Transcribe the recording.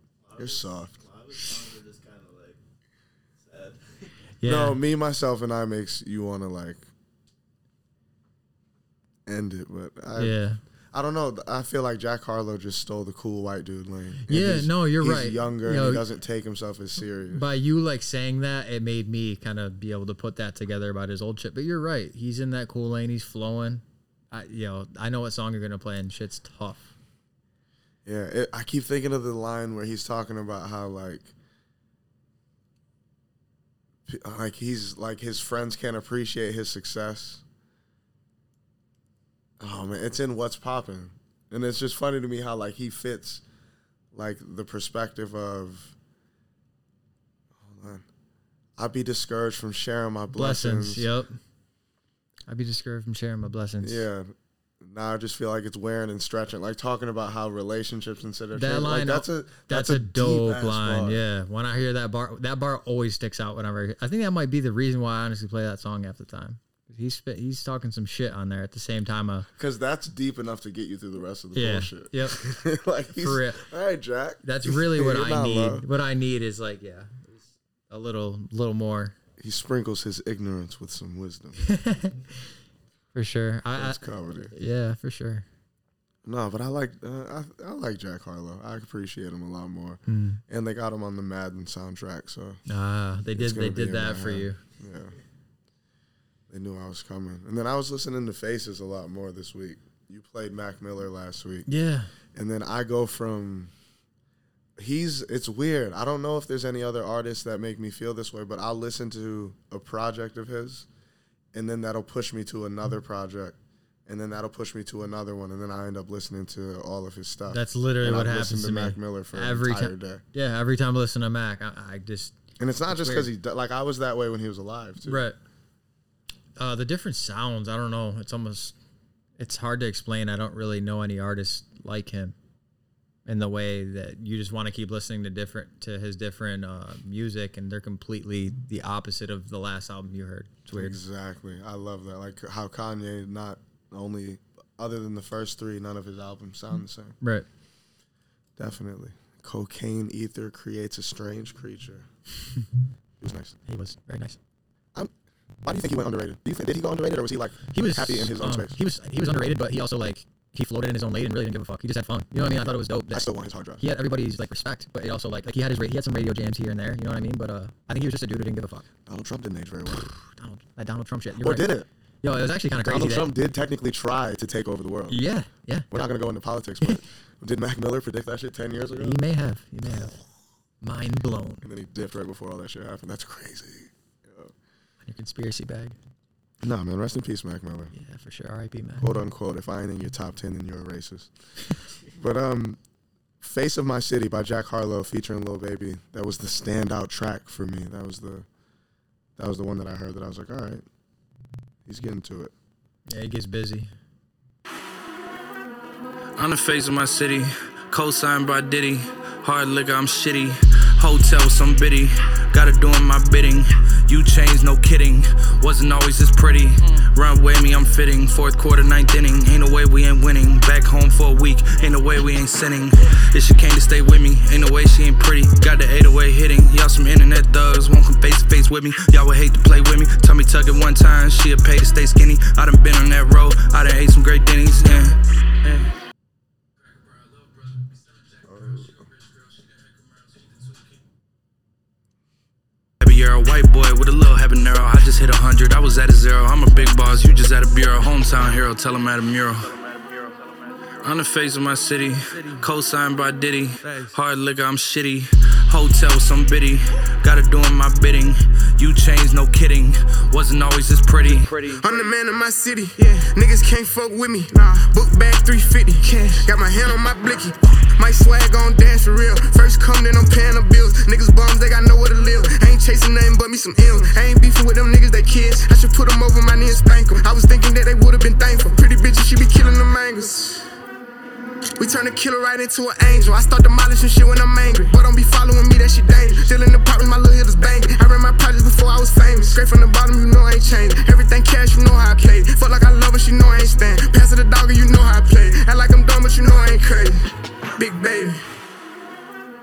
You're soft. a lot of his songs are just kind of like sad. Yeah. No, me, myself, and I makes you wanna like end it, but I, yeah. I don't know. I feel like Jack Harlow just stole the cool white dude lane. And Yeah, he's- no, you're he's right. Younger, Yo, and he doesn't take himself as serious. By you like saying that, it made me kind of be able to put that together about his old shit. But you're right. He's in that cool lane. He's flowing. I, you know, I know what song you're gonna play, and shit's tough. Yeah, it, I keep thinking of the line where he's talking about how like, p- like he's like his friends can't appreciate his success. Oh man, it's in what's popping, and it's just funny to me how like he fits, like the perspective of. Hold on, I'd be discouraged from sharing my blessings. Blessings. Yep. I'd be discouraged from sharing my blessings. Yeah. Now I just feel like it's wearing and stretching, like talking about how relationships and shit are That changing. line, like, that's a That's, a, dope deep-ass line. bar. Yeah. When I hear that bar, that bar always sticks out whenever I think that might be the reason why I honestly play that song half the time. He's spit, he's talking some shit on there at the same time. Uh, Because that's deep enough to get you through the rest of the yeah. bullshit. Yep. like he's, For real. All right, Jack. That's really what You're I not need. low. What I need is like, yeah, a little, little more He sprinkles his ignorance with some wisdom. for sure. I, I That's comedy. yeah, for sure. No, but I like uh, I, I like Jack Harlow. I appreciate him a lot more. Mm. And they got him on the Madden soundtrack, so Ah, they did, It's gonna they be did in that my for head. you. yeah. They knew I was coming. And then I was listening to Faces a lot more this week. You played Mac Miller last week. Yeah. and then I go from he's it's weird. I don't know if there's any other artists that make me feel this way, but I'll listen to a project of his and then that'll push me to another project and then that'll push me to another one and then I end up listening to all of his stuff. That's literally And what I've happens listened to, to me. Mac Miller for an every entire time. day. Yeah, every time I listen to Mac, I, I just And it's not just 'cause just weird. cuz he d- like I was that way when he was alive too. Right. Uh, the different sounds, I don't know. It's almost, it's hard to explain. I don't really know any artists like him, in the way that you just want to keep listening to different to his different uh, music, and they're completely the opposite of the last album you heard. It's weird. Exactly. I love that. Like how Kanye not only other than the first 3 none of his albums sound the same. Right. Definitely. Cocaine ether creates a strange creature. he was nice. He was very nice. Why do you think he went underrated? Do you think, did he go underrated or was he like He was happy in his own um, space? He was he was underrated, but he also like he floated in his own lane and really didn't give a fuck. He just had fun. You know what I mean? I thought it was dope. I that- still want his hard drive. he had everybody's like respect, but it also like like he had his ra- he had some radio jams here and there. You know what I mean? But uh, I think he was just a dude who didn't give a fuck. Donald Trump didn't age very well. Donald, that Donald Trump shit. You're or right. Oh, did it? Yo, it was actually kind of crazy. Donald that- Trump did technically try to take over the world. yeah, yeah. We're not going to go into politics, but did Mac Miller predict that shit 10 years ago? He may have. He may have. Mind blown. And then he dipped right before all that shit happened. That's crazy. On your conspiracy bag. Nah, man. Rest in peace, Mac Miller. Yeah, for sure. R.I.P. Man. quote unquote. If I ain't in your top ten, then you're a racist. but um, "Face of My City" by Jack Harlow featuring Lil Baby. That was the standout track for me. That was the that was the one that I heard that I was like, all right, he's getting to it. Yeah, he gets busy. I'm the face of my city. Co-signed by Diddy. Hard liquor, I'm shitty. Hotel, some bitty. Gotta doing my bidding. You changed, no kidding. Wasn't always this pretty. Run with me, I'm fitting. Fourth quarter, ninth inning. Ain't no way we ain't winning. Back home for a week. Ain't no way we ain't sinning. If she came to stay with me, ain't no way she ain't pretty. Got the 808 hitting. Y'all some internet thugs. Won't come face to face with me. Y'all would hate to play with me. Tell me tuck it one time. She'll pay to stay skinny. I done been on that road. I done ate some great Denny's. Yeah. yeah. Every year, a white boy with a little habanero. I just hit a hundred. I was at a zero. I'm a big boss. You just at a bureau. Hometown hero. Tell him at a mural. I'm the face of my city. Co-signed by Diddy. Hard liquor, I'm shitty. Hotel, some bitty. Gotta doing my bidding. You changed, no kidding. Wasn't always this pretty. I'm the man of my city. Yeah. Niggas can't fuck with me. Nah. Book bag 350. Cash. Got my hand on my blicky. My swag on dance for real. First come, then I'm paying the bills. Niggas bums, they got nowhere to live. I ain't chasing nothing but me some M's. I ain't beefing with them niggas, they kids. I should put them over my knee and spank 'em. I was thinking that they would've been thankful. Pretty bitches, she be killing them angles. We turn a killer right into an angel. I start demolishing shit when I'm angry. But don't be following me, that shit dangerous. Still in the pot with my little hitters banging. I ran my projects before I was famous. Straight from the bottom, you know I ain't changing. Everything cash, you know how I played. it. Fuck like I love her, she know I ain't stand. Pass her the dog, and you know how I play. it. Act like I'm dumb, but you know I ain't crazy. Big baby.